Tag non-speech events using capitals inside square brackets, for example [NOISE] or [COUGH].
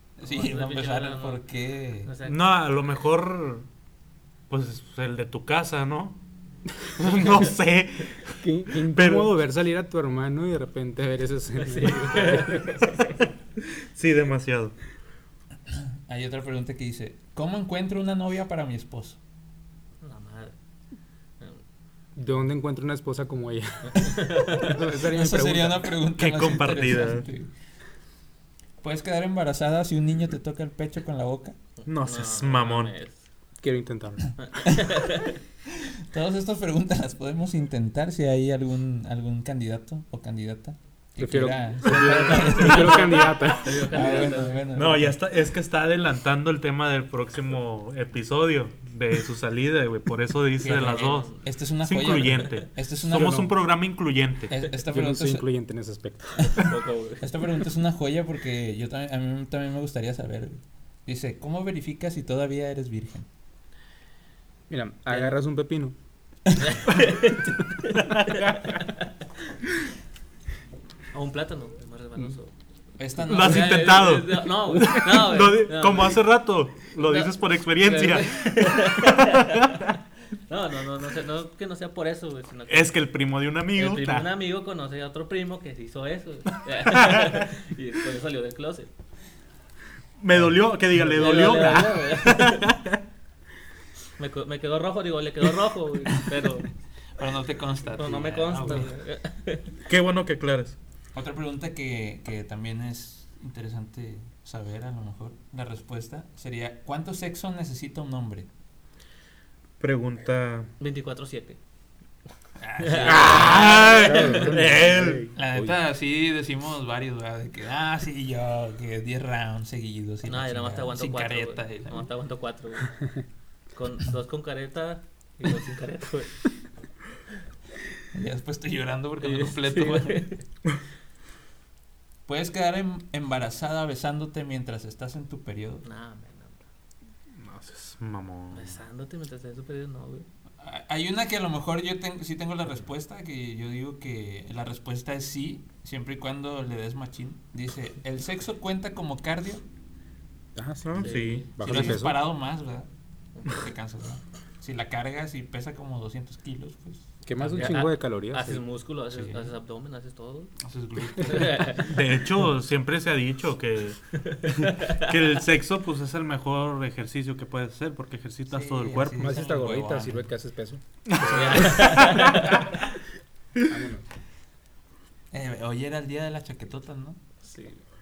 Sí, no no, pensar no. por qué. o sea, No, a lo mejor, pues el de tu casa, ¿no? [LAUGHS] No sé. Qué, qué Pero- incómodo ver salir a tu hermano y de repente ver ese escena. [LAUGHS] Sí, demasiado. Hay otra pregunta que dice, ¿cómo encuentro una novia para mi esposo? [LAUGHS] La madre. ¿De dónde encuentro una esposa como [LAUGHS] ella? Esa sería mi Esa sería pregunta. una pregunta Qué más compartida. interesante. ¿Puedes quedar embarazada si un niño te toca el pecho con la boca? No seas mamón. mames. Quiero intentarlo. Todas estas preguntas las podemos intentar si hay algún algún candidato o candidata. que Prefiero- [LAUGHS] [LAUGHS] quiera- [LAUGHS] Quiero candidata. Yo Ah, candidato. bueno, bueno. No, ya está, es que está adelantando el tema del próximo episodio de su salida, güey. Por eso dice de las dos. Esta es una Es joya, güey. incluyente. Esta es una Somos joya. un programa incluyente. Es- Esta Yo no pregunta, soy es, incluyente en ese aspecto. Tampoco, [LAUGHS] güey. [LAUGHS] esta pregunta es una joya porque yo también, a mí también me gustaría saber. güey. Dice, ¿cómo verificas si todavía eres virgen? Mira, agarras un [LAUGHS] pepino. O un plátano, el más rebanoso. Esta Lo has güey. O sea, intentado. es- es- No, güey, [LAUGHS] no, güey, Lo di- no, como güey. hace rato, lo No. dices por [LAUGHS] experiencia. No, no, no, no, sé, no que no sea por eso, güey, sino Es que el primo de un el amigo. primo, ta. un amigo conoce a otro primo que se hizo eso. güey. [LAUGHS] [LAUGHS] y después salió del closet. Me dolió, que diga, le Me dolió. Ah. ta. güey. [LAUGHS] me, co- me quedó rojo, digo, le quedó rojo, güey, [LAUGHS] pero, Pero no te consta. pero sí, no me ah, consta. güey. güey. [LAUGHS] [LAUGHS] Qué bueno que aclares. Otra pregunta que, que también es interesante saber, a lo mejor, la respuesta sería, ¿cuánto sexo necesita un hombre? Pregunta. 24-7. ¡Ay! Claro. Él. La neta, sí decimos varios, ¿verdad? De que, ah, sí, yo, que 10 rounds seguidos. y No, la yo nada más te chingada, aguanto Sin cuatro. careta. güey. y la- Nada más te aguanto cuatro, güey. Con, dos con careta y dos sin careta, [LAUGHS] güey. Ya después estoy llorando porque no Sí, completo, sí, güey. güey. Puedes quedar em- embarazada besándote mientras estás en tu periodo. Nah, men, no. No seas mamón. Besándote mientras estás en tu periodo, no, güey. Ah, Hay una que a lo mejor yo ten- sí tengo la respuesta, que yo digo que la respuesta es sí, siempre y cuando le des machín. Dice, ¿el sexo cuenta como cardio? Ajá, Ah, sí. No, sí. Si Bajas lo de haces peso. parado más, ¿verdad? Te cansas, ¿verdad? Si la cargas y pesa como 200 kilos, pues Quemas un Ya, chingo de Haces calorías. eh. músculo, haces, Sí. haces abdomen, haces [LAUGHS] todo. haces glúteo. De hecho, siempre se ha dicho que, [LAUGHS] que el sexo pues es el mejor ejercicio que puedes hacer porque ejercitas Sí, todo el así cuerpo. es. Más esta gorrita Huevón. sirve que [LAUGHS] haces peso. Eh, hoy era el día de las chaquetotas, ¿no? Sí.